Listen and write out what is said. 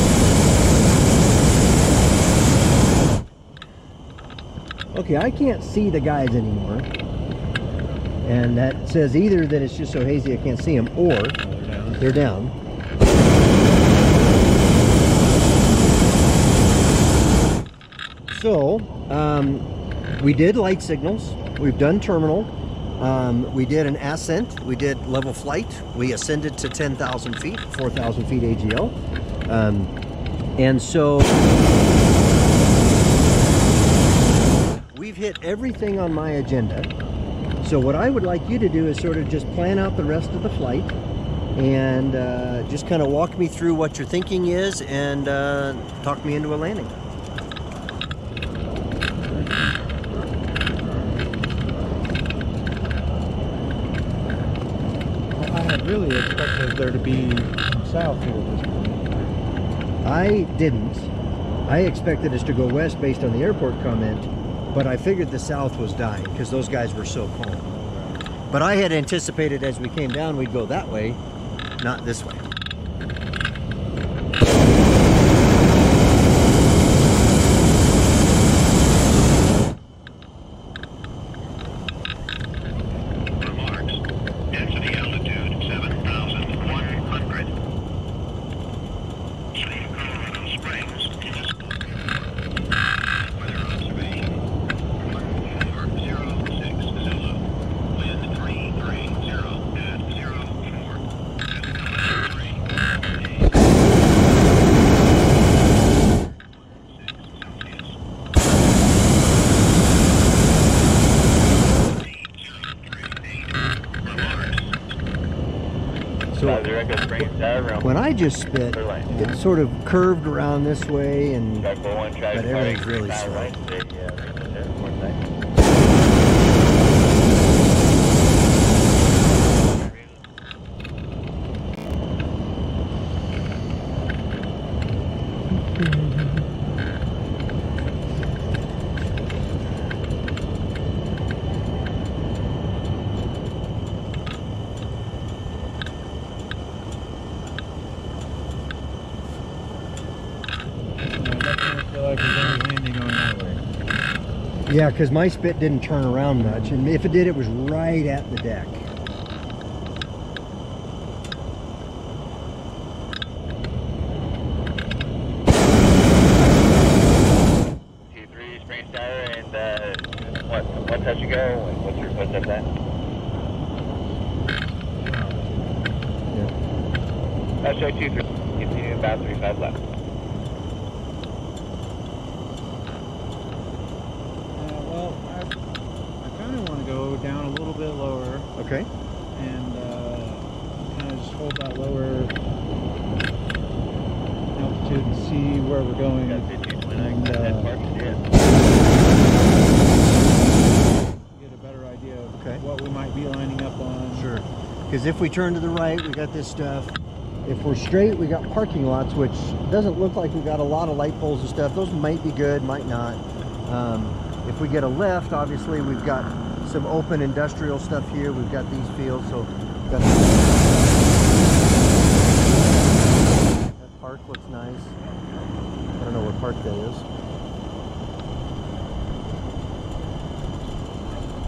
Okay, I can't see the guys anymore. And that says either that it's just so hazy I can't see them, or they're down. So, um, we did light signals. We've done terminal. Um, we did an ascent. We did level flight. We ascended to 10,000 feet, 4,000 feet AGL. Um, and so we've hit everything on my agenda. So what I would like you to do is sort of just plan out the rest of the flight and uh, just kind of walk me through what your thinking is and uh, talk me into a landing. I had really expected there to be south here at this point. I didn't. I expected us to go west based on the airport comment, but I figured the south was dying because those guys were so calm. But I had anticipated as we came down we'd go that way, not this way. Remarks. Density altitude 7,100. City of Colorado Springs, municipal. Weather observation. 1406 Zulu. Wind 330 at 04. So Five zero, Echo Springs Tower, round when I just spit, it sort of curved around this way and Track 41, track But everything's really 5, slow. right, stay, uh, right there, one sec. I definitely feel like there's any landing going that way. Yeah, because my spit didn't turn around much, and if it did, it was right at the deck. T3 Springs Tower, and uh, what, what touch you go, and what's your, what's that plan? I'll show you 2-3, continue about 35 left. Uh, well, I, I kind of want to go down a little bit lower Okay. and uh, kind of just hold that lower altitude and see where we're going. Got 1529, And, that uh, park is in. get a better idea of Okay. what we might be lining up on. Sure. Because if we turn to the right, we got this stuff. If we're straight, we got parking lots, which doesn't look like we've got a lot of light poles and stuff. Those might be good, might not. Um, if we get a left, obviously we've got some open industrial stuff here. We've got these fields, so that park looks nice. I don't know what park that is.